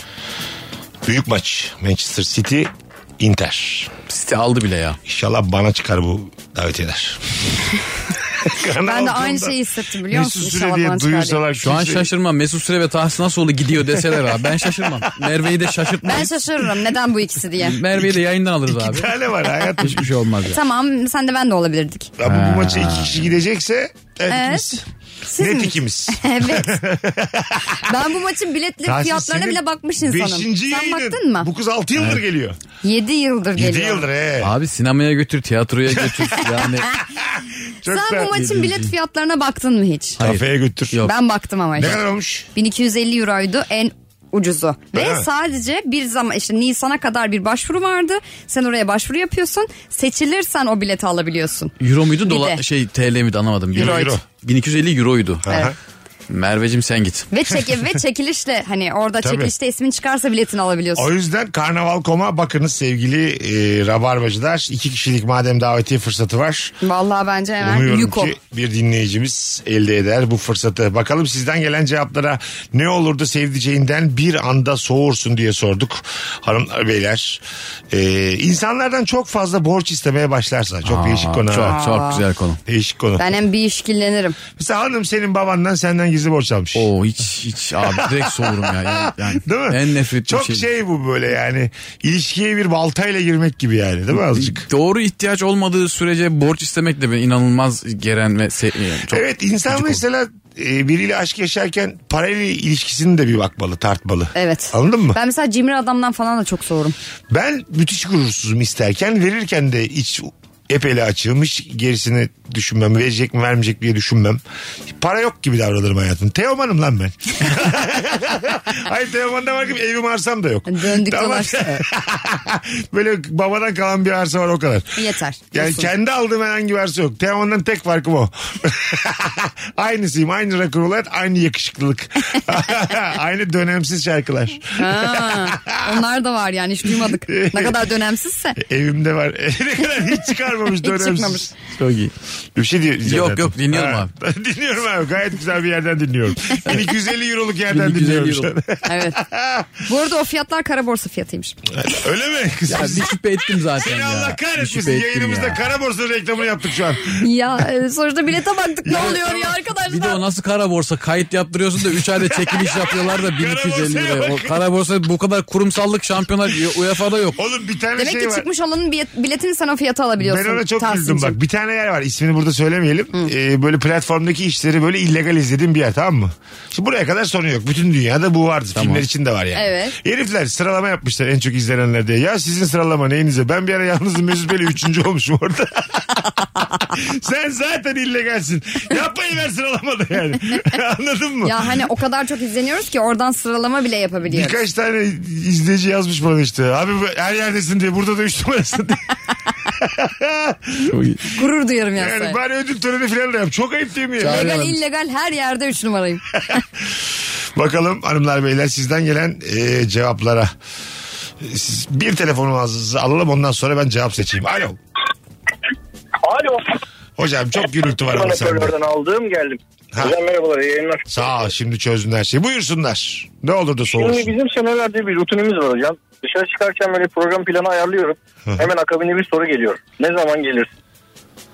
Büyük maç Manchester City Inter. Site aldı bile ya. İnşallah bana çıkar bu davetiyeler. Ben de aynı şeyi hissettim biliyor musun? Mesut Süre İnşallah diye bana çıkar diye. şey- duyursalar Şu an şaşırmam. Mesut Süre ve Tahsin Asoğlu gidiyor deseler abi. Ben şaşırmam. Merve'yi de Ben şaşırtmayız. şaşırırım neden bu ikisi diye. Merve'yi de yayından alırız abi. Bir tane var hayat. Hiçbir şey olmaz ya. tamam sen de ben de olabilirdik. Ama bu maça iki kişi gidecekse evet. ikimiz. Evet. Siz Net mi? ikimiz. evet. Ben bu maçın biletleri Tahsin fiyatlarına senin bile bakmış insanım. Beşinci Sen yayının. baktın mı? Bu kız altı yıldır geliyor. 7 yıldır geliyor. Yedi yıldır he. Abi sinemaya götür, tiyatroya götür. Yani Çok Sen da- bu maçın bilet fiyatlarına baktın mı hiç? Kafeye götür. Yok. Ben baktım ama Ne işte. kadar olmuş? 1250 euroydu en ucuzu. Öyle Ve mi? sadece bir zaman işte Nisan'a kadar bir başvuru vardı. Sen oraya başvuru yapıyorsun. Seçilirsen o bileti alabiliyorsun. euro muydu dolar de. şey TL miydi anlamadım. Euro, euro. 1250 euroydu. Merveciğim sen git. Ve çek ve çekilişle hani orada Tabii. çekilişte ismin çıkarsa biletini alabiliyorsun. O yüzden Karnaval Kom'a bakınız sevgili e, rabarbacılar. İki kişilik madem davetiye fırsatı var. Vallahi bence hemen Umuyorum Yuko. ki bir dinleyicimiz elde eder bu fırsatı. Bakalım sizden gelen cevaplara ne olurdu sevdiceğinden bir anda soğursun diye sorduk. Hanımlar beyler e, insanlardan çok fazla borç istemeye başlarsa çok değişik konu. Çok ha. çok güzel konu. Değişik konu. Ben hem bir işkillenirim. Mesela hanım senin babandan senden gizli borç almış. Oo hiç hiç abi direkt soğurum ya. Yani, yani Değil mi? En nefret Çok şey. bu böyle yani ilişkiye bir baltayla girmek gibi yani değil mi azıcık? Doğru ihtiyaç olmadığı sürece borç istemek de beni inanılmaz geren ve se- yani çok evet insan gıcık oldu. mesela e, biriyle aşk yaşarken parayla ilişkisini de bir bakmalı, tartmalı. Evet. Anladın mı? Ben mesela cimri adamdan falan da çok soğurum. Ben müthiş gurursuzum isterken verirken de iç epeyli açılmış gerisini düşünmem verecek mi vermeyecek diye düşünmem para yok gibi davranırım hayatım Teoman'ım lan ben hayır Teoman'da var gibi evim arsam da yok Döndük Tamam. dolaştık. böyle babadan kalan bir arsa var o kadar Yeter. yani Olsun. kendi aldığım herhangi bir arsa yok Teoman'dan tek farkım o aynısıyım aynı rakırolat aynı yakışıklılık aynı dönemsiz şarkılar Ha, onlar da var yani hiç duymadık. Ne kadar dönemsizse. E, Evimde var. ne kadar hiç çıkarmamış dönemsiz. çıkmamış. Çok iyi. Bir şey diyor. Yok, yok, dinliyorum abi. dinliyorum abi. Gayet güzel bir yerden dinliyorum. 1250 euroluk yerden 1250 dinliyorum. euro. şu an. Evet. Bu arada o fiyatlar kara borsa fiyatıymış. Öyle mi? Kız, Ya bir şüphe ettim zaten seni ya. Allah Bir kahretmesin. şüphe ettim Yayınımızda ya. kara borsa reklamını yaptık şu an. ya e, sonuçta bilete baktık ne oluyor ya arkadaşlar. Bir de o nasıl kara borsa kayıt yaptırıyorsun da 3 ayda çekiliş yapıyorlar da 1250 borsaya lira. O bak. kara borsa bu kadar kurumsallık şampiyonlar UEFA'da yok. Oğlum bir tane Demek şey ki var. çıkmış olanın bilet- biletini sen o fiyata alabiliyorsun. Ben ona çok güldüm Tahsin'cim. bak. Bir tane yer var. İsmini burada söylemeyelim. Ee, böyle platformdaki işleri böyle illegal izlediğim bir yer tamam mı? Şimdi buraya kadar sorun yok. Bütün dünyada bu vardı. Filmler için de var yani. Evet. Herifler sıralama yapmışlar en çok izlenenler diye. Ya sizin sıralama neyinize? Ben bir ara yalnızım Mesut Bey'le üçüncü olmuşum orada. Sen zaten illegalsin. Yapmayı ver sıralamada yani. Anladın mı? Ya hani o kadar çok izleniyoruz ki oradan sıralama bile yapabiliyoruz. Birkaç tane izleyici yazmış bana işte. Abi bu- her yerdesin diye burada da üç numarasın diye. Gurur duyarım ya Yani sana. bari ödül töreni falan da yap. Çok ayıp değil mi ya? Legal Aynen. illegal her yerde 3 numarayım. Bakalım hanımlar beyler sizden gelen e, cevaplara. E, Siz bir telefonumuzu alalım ondan sonra ben cevap seçeyim. Alo. Alo. Hocam çok gürültü var ama sende. Hoparlörden aldım geldim. Ha. Hocam merhabalar iyi yayınlar. Sağ ol şimdi çözdün her şeyi. Buyursunlar. Ne olur da Şimdi soğursun. bizim senelerde bir rutinimiz var hocam. Dışarı çıkarken böyle program planı ayarlıyorum. Hemen akabinde bir soru geliyor. Ne zaman gelirsin?